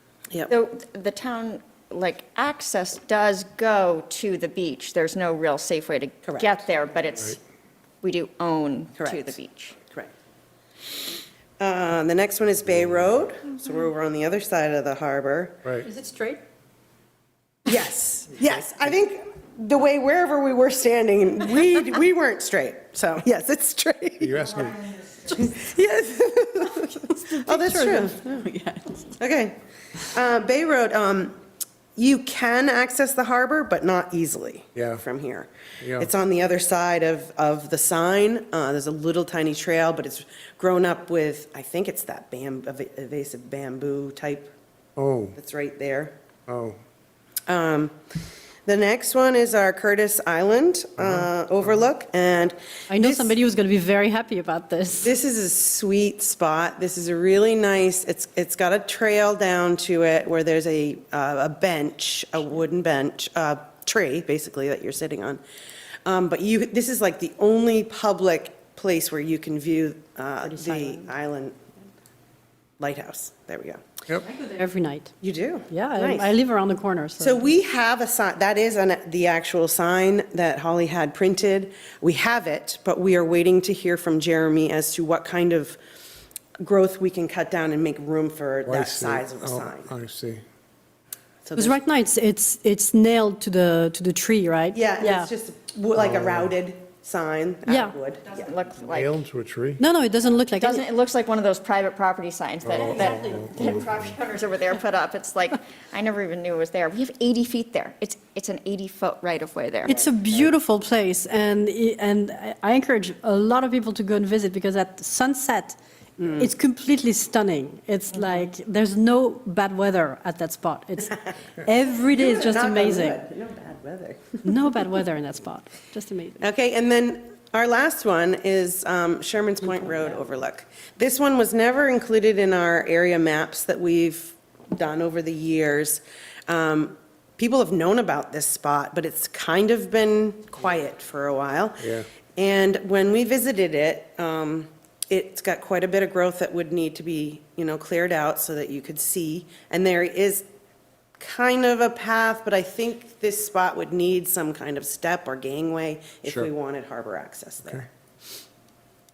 Yep. though the town, like, access does go to the beach. There's no real safe way to Correct. get there, but it's, we do own to Correct. the beach. Correct. Uh, The next one is Bay Road, so we're over on the other side of the harbor. Right. Is it straight? Yes, yes, I think the way wherever we were standing, we, we weren't straight, so yes, it's straight. You asked me. Yes. Oh, that's true. Okay. Uh, Bay Road, um, you can access the harbor, but not easily. Yeah. From here. Yeah. It's on the other side of, of the sign. Uh, there's a little tiny trail, but it's grown up with, I think it's that bam, ev- invasive bamboo type Oh, that's right there. oh, Um, The next one is our Curtis Island Uh-huh. uh, overlook, and. I know this- somebody who's going to be very happy about this. This is a sweet spot. This is a really nice, it's, it's got a trail down to it where there's a, uh, a bench, a wooden bench, a tree, basically, that you're sitting on. Um, But you, this is like the only public place where you can view uh, the island lighthouse. There we go. yep. I go there Every night. You do? Yeah, Nice. I- I live around the corner, So so. we have a sign, that is an- the actual sign that Holly had printed. We have it, but we are waiting to hear from Jeremy as to what kind of growth we can cut down and make room for Oh, I that see. size of a Oh, sign. I see. So Because there's- right now, it's, it's, it's nailed to the, to the tree, right? Yeah, and it's just wo- like a Oh. routed sign out of Yeah. wood. Yeah. Doesn't look like. Nailed to a tree? No, no, it doesn't look like, Doesn't, any- it looks like one of those private property signs that, that, that property owners over there put up. It's like, I never even knew it was there. We have 80 feet there. It's, it's an 80-foot right-of-way there. it's a beautiful place, and, i- and I- I encourage a lot of people to go and visit, because at sunset, it's completely stunning. It's like, there's no bad weather at that spot. It's, every day is just Knock on amazing. wood. You know, bad weather. No bad weather in that spot, just amazing. Okay, and then our last one is um, Sherman's Point Road overlook. This one was never included in our area maps that we've done over the years. Um, People have known about this spot, but it's kind of been quiet for a while. Yeah. And when we visited it, um, it's got quite a bit of growth that would need to be, you know, cleared out so that you could see. And there is kind of a path, but I think this spot would need some kind of step or gangway if we Sure. wanted harbor access there.